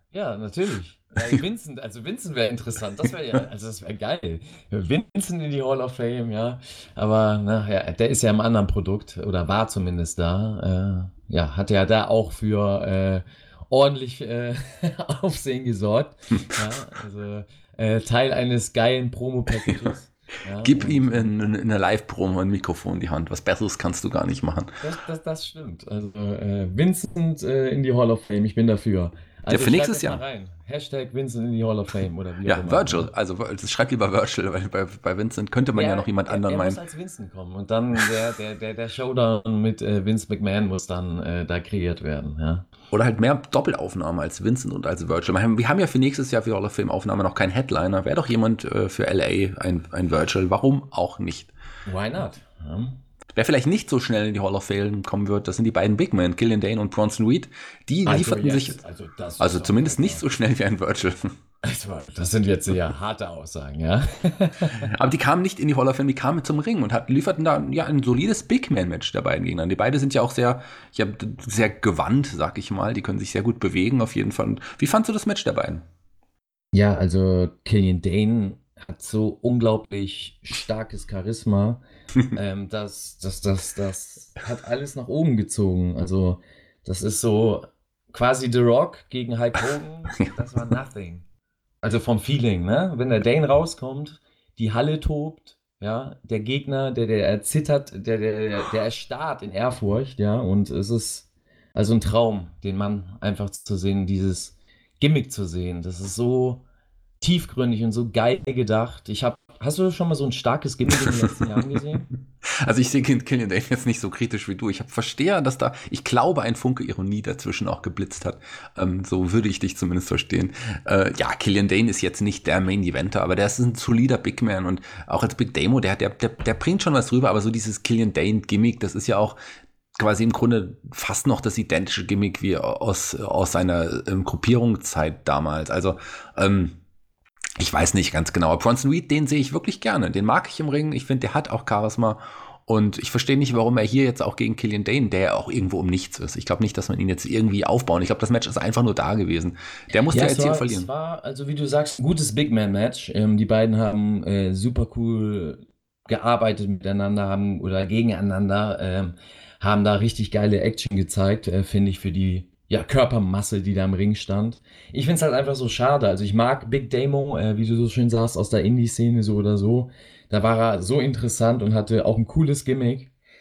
Ja, natürlich. Ja, Vincent, also Vincent wäre interessant, das wäre ja, also das wäre geil. Vincent in die Hall of Fame, ja. Aber na, ja, der ist ja im anderen Produkt oder war zumindest da. Äh, ja, hat ja da auch für äh, ordentlich äh, Aufsehen gesorgt. ja, also äh, Teil eines geilen Promo-Packages. Ja, Gib ihm in, in, in einer Live-Promo ein Mikrofon in die Hand. Was Besseres kannst du gar nicht machen. Das, das, das stimmt. Also äh, Vincent äh, in die Hall of Fame, ich bin dafür. Also ja, für nächstes Jahr. Hashtag Vincent in die Hall of Fame oder wie Ja, Virgil. Also schreib lieber Virgil, weil bei, bei Vincent könnte man ja, ja noch jemand anderen meinen. Er muss als Vincent kommen und dann der, der, der, der Showdown mit äh, Vince McMahon muss dann äh, da kreiert werden. Ja. Oder halt mehr Doppelaufnahmen als Vincent und als Virgil. Wir haben ja für nächstes Jahr für Hall of Fame Aufnahme noch keinen Headliner. Wäre doch jemand äh, für LA ein, ein Virgil. Warum auch nicht? Why not? Ja. Wer vielleicht nicht so schnell in die Hall of Fame kommen wird, das sind die beiden Big Men, Killian Dane und Bronson Reed. Die also lieferten jetzt, sich, also, also zumindest nicht so schnell wie ein Virgil. Also, das sind jetzt sehr harte Aussagen, ja. Aber die kamen nicht in die Hall of Fame, die kamen zum Ring und hat, lieferten da ja ein solides Big Man-Match der beiden Gegner. Die beiden sind ja auch sehr, ja, sehr gewandt, sag ich mal. Die können sich sehr gut bewegen, auf jeden Fall. wie fandst du das Match der beiden? Ja, also Killian Dane hat so unglaublich starkes Charisma. ähm, das, das, das, das hat alles nach oben gezogen. Also, das ist so quasi The Rock gegen Hulk Hogan. Das war nothing. Also vom Feeling, ne? Wenn der Dane rauskommt, die Halle tobt, ja, der Gegner, der, der erzittert, der, der, der erstarrt in Ehrfurcht, ja, und es ist also ein Traum, den Mann einfach zu sehen, dieses Gimmick zu sehen. Das ist so tiefgründig und so geil gedacht. Ich habe, hast du schon mal so ein starkes Gimmick in den letzten Jahren gesehen? Also ich sehe Killian Dane jetzt nicht so kritisch wie du. Ich verstehe, dass da, ich glaube, ein Funke Ironie dazwischen auch geblitzt hat. Ähm, so würde ich dich zumindest verstehen. Äh, ja, Killian Dane ist jetzt nicht der Main Eventer, aber der ist ein solider Big Man und auch als Big Demo, der, der, der, der bringt schon was rüber, aber so dieses Killian Dane Gimmick, das ist ja auch quasi im Grunde fast noch das identische Gimmick wie aus, aus seiner ähm, Gruppierungszeit damals. Also, ähm, ich weiß nicht ganz genau. Bronson Reed, den sehe ich wirklich gerne. Den mag ich im Ring. Ich finde, der hat auch Charisma. Und ich verstehe nicht, warum er hier jetzt auch gegen Killian Dane, der ja auch irgendwo um nichts ist. Ich glaube nicht, dass man ihn jetzt irgendwie aufbauen. Ich glaube, das Match ist einfach nur da gewesen. Der musste ja, jetzt war, hier verlieren. Es war, also wie du sagst, ein gutes Big Man-Match. Ähm, die beiden haben äh, super cool gearbeitet miteinander, haben oder gegeneinander, ähm, haben da richtig geile Action gezeigt, äh, finde ich, für die ja, Körpermasse, die da im Ring stand. Ich finde es halt einfach so schade. Also ich mag Big Damo, äh, wie du so schön sagst, aus der Indie-Szene so oder so. Da war er so interessant und hatte auch ein cooles Gimmick.